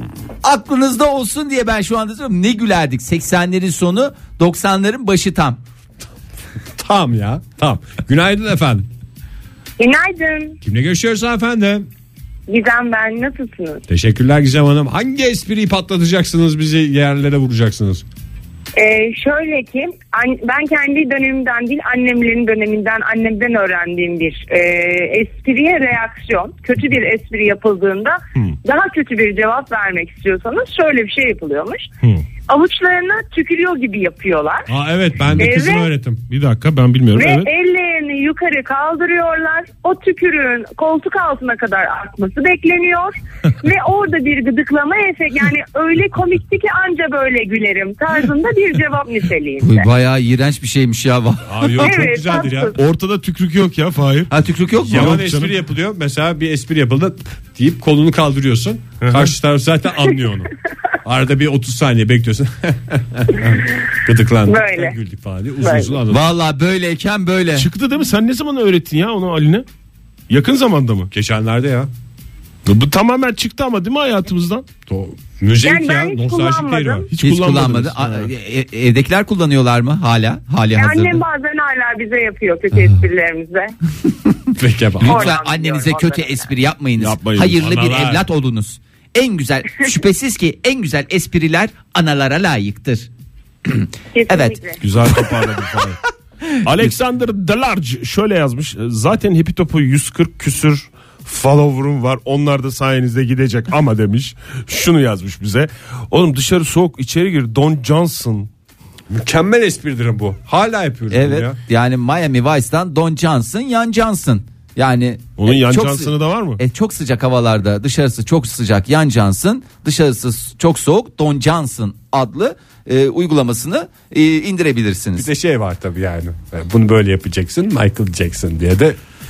Aklınızda olsun diye ben şu anda söylüyorum. Ne gülerdik 80'lerin sonu 90'ların başı tam. Tamam ya. Tamam. Günaydın efendim. Günaydın. Kimle görüşüyoruz efendim? Gizem ben. Nasılsınız? Teşekkürler Gizem Hanım. Hangi espriyi patlatacaksınız bizi yerlere vuracaksınız? Ee, şöyle ki an- ben kendi dönemimden değil annemlerin döneminden annemden öğrendiğim bir e, espriye reaksiyon. Kötü bir espri yapıldığında daha kötü bir cevap vermek istiyorsanız şöyle bir şey yapılıyormuş. Avuçlarına tükürüyor gibi yapıyorlar. Aa evet ben de Evet. kızım öğretim. Bir dakika ben bilmiyorum. Ve Evet. ellerini yukarı kaldırıyorlar. O tükürüğün koltuk altına kadar akması bekleniyor. ve orada bir gıdıklama efekt yani öyle komikti ki anca böyle gülerim tarzında bir cevap Bu niteliğinde. bayağı iğrenç bir şeymiş ya. Aa, yok çok Evet, güzeldir ya. tatsız. Ortada tükrük yok ya Fahir. ha tükrük yok mu? Yalan Yok espri canım. yapılıyor. Mesela bir espri yapıldı deyip kolunu kaldırıyorsun. Karşı taraf zaten anlıyor onu. Arada bir 30 saniye bekliyorsun. Gıdıklandı. Böyle. Güldük falan diye uzun Böyle. uzun anlatıyor. Vallahi böyleyken böyle. Çıktı değil mi? Sen ne zaman öğrettin ya onu Ali'ne? Yakın zamanda mı? Geçenlerde ya. Bu tamamen çıktı ama değil mi hayatımızdan? To- Müzik Yani ben ya. hiç Nostaljik değeri var. kullanmadım. Hiç, kullanmadı. kullanmadınız. A- e- e- evdekiler kullanıyorlar mı hala? Hali hazırda. Annem bazen hala bize yapıyor kötü esprilerimize. Peki abi. Lütfen Oradan annenize biliyorum, kötü oradan. espri yapmayınız. Yapmayın, Hayırlı bir analar. evlat olunuz. En güzel şüphesiz ki en güzel espriler analara layıktır. Kesinlikle. Güzel toparladım falan. Alexander Delarge şöyle yazmış. Zaten Happy Top'u 140 küsür follower'ım var. Onlar da sayenizde gidecek ama demiş. Şunu yazmış bize. Oğlum dışarı soğuk içeri gir. Don Johnson. Mükemmel espridir bu. Hala yapıyorum bunu Evet. ya. Yani Miami Vice'dan Don Johnson, Yan Johnson. Yani Onun e, yan çok Johnson'ı sı- da var mı? E, çok sıcak havalarda dışarısı çok sıcak Yan Johnson, dışarısı s- çok soğuk Don Johnson adlı e, uygulamasını e, indirebilirsiniz. Bir de şey var tabii yani. Yani Bunu böyle yapacaksın Michael Jackson diye de